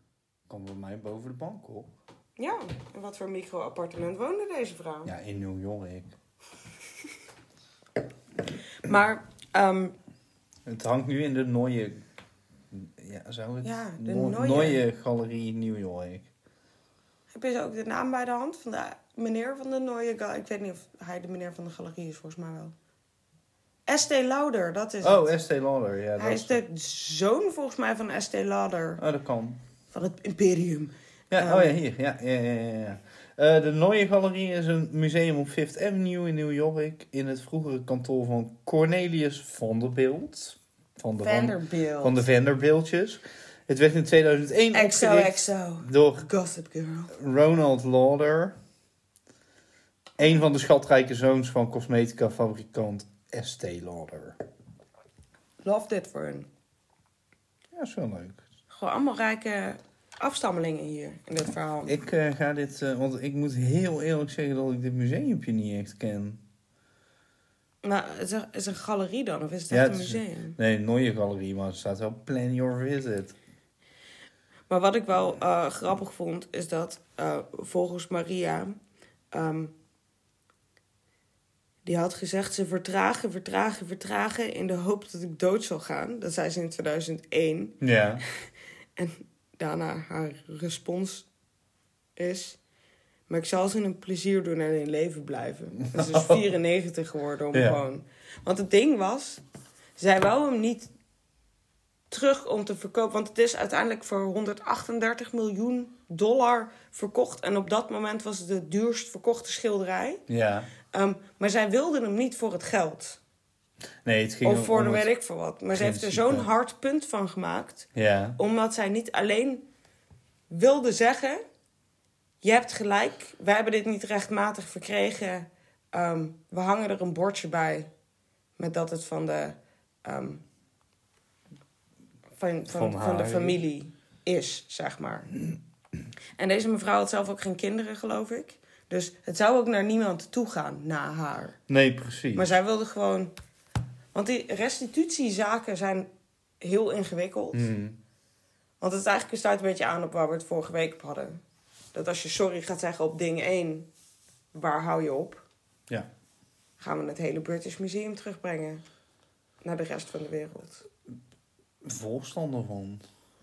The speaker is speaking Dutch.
Komt bij mij boven de bank op. Ja, en wat voor micro-appartement woonde deze vrouw? Ja, in New York. Maar ehm, Het hangt nu in de Nooie... Ja, zou het... Ja, de No- Neue- Neue Galerie in New York. Heb je ook de naam bij de hand van de meneer van de Nooie Gal? Ik weet niet of hij de meneer van de galerie is, volgens mij wel. S.T. Lauder, dat is Oh, het. Estée Lauder. Ja, dat Hij is de zoon, volgens mij, van S.T. Lauder. Oh, dat kan. Van het Imperium. Ja, Ehm. oh ja, hier. Ja, ja, ja, ja, ja. Eh, de Neue Galerie is een museum op Fifth Avenue in New York. In het vroegere kantoor van Cornelius Vanderbilt. Van de, van, Vanderbilt. van de Vanderbiltjes. Het werd in 2001 XOXO. opgericht door Gossip Girl. Ronald Lauder. Een van de schatrijke zoons van cosmetica fabrikant Estée Lauder. Love that for hun. Ja, is wel leuk. Gewoon allemaal rijke afstammelingen hier, in dit verhaal. Ik eh, ga dit, eh, want ik moet heel eerlijk zeggen dat ik dit museumpje niet echt ken. Maar Nou, is er, is er een galerie dan, of is het Ja, echt een het is een- museum? Nee, Nooie Galerie, maar er staat wel Plan Your Visit. Maar wat ik wel eh, grappig vond, is dat eh, volgens Maria. ehm, die had gezegd: ze vertragen, vertragen, vertragen. in de hoop dat ik dood zal gaan. Dat zei ze in 2001. Ja. En daarna haar respons is. Maar ik zal ze een plezier doen en in leven blijven. Dat is dus 94 geworden om Ja. gewoon. Want het ding was, zij wou hem niet terug om te verkopen. Want het is uiteindelijk voor 138 miljoen dollar verkocht. En op dat moment was het de duurst verkochte schilderij. Ja. Ehm, maar zij wilde hem niet voor het geld. Nee, het ging Of voor om de het- weet ik voor wat. Maar ze heeft er principe. zo'n hard punt van gemaakt Ja. omdat zij niet alleen wilde zeggen: Je hebt gelijk, wij hebben dit niet rechtmatig verkregen. Ehm, we hangen er een bordje bij met dat het van de, ehm, van, van, Van van de haar. familie is, zeg maar. En deze mevrouw had zelf ook geen kinderen, geloof ik. Dus het zou ook naar niemand toe gaan na haar. Nee, precies. Maar zij wilde gewoon. Want die restitutiezaken zijn heel ingewikkeld. Mhm. Want het eigenlijk sluit een beetje aan op waar we het vorige week op hadden. Dat als je sorry gaat zeggen op ding 1, waar hou je op? Ja. Gaan we het hele British Museum terugbrengen naar de rest van de wereld? Voorstander van.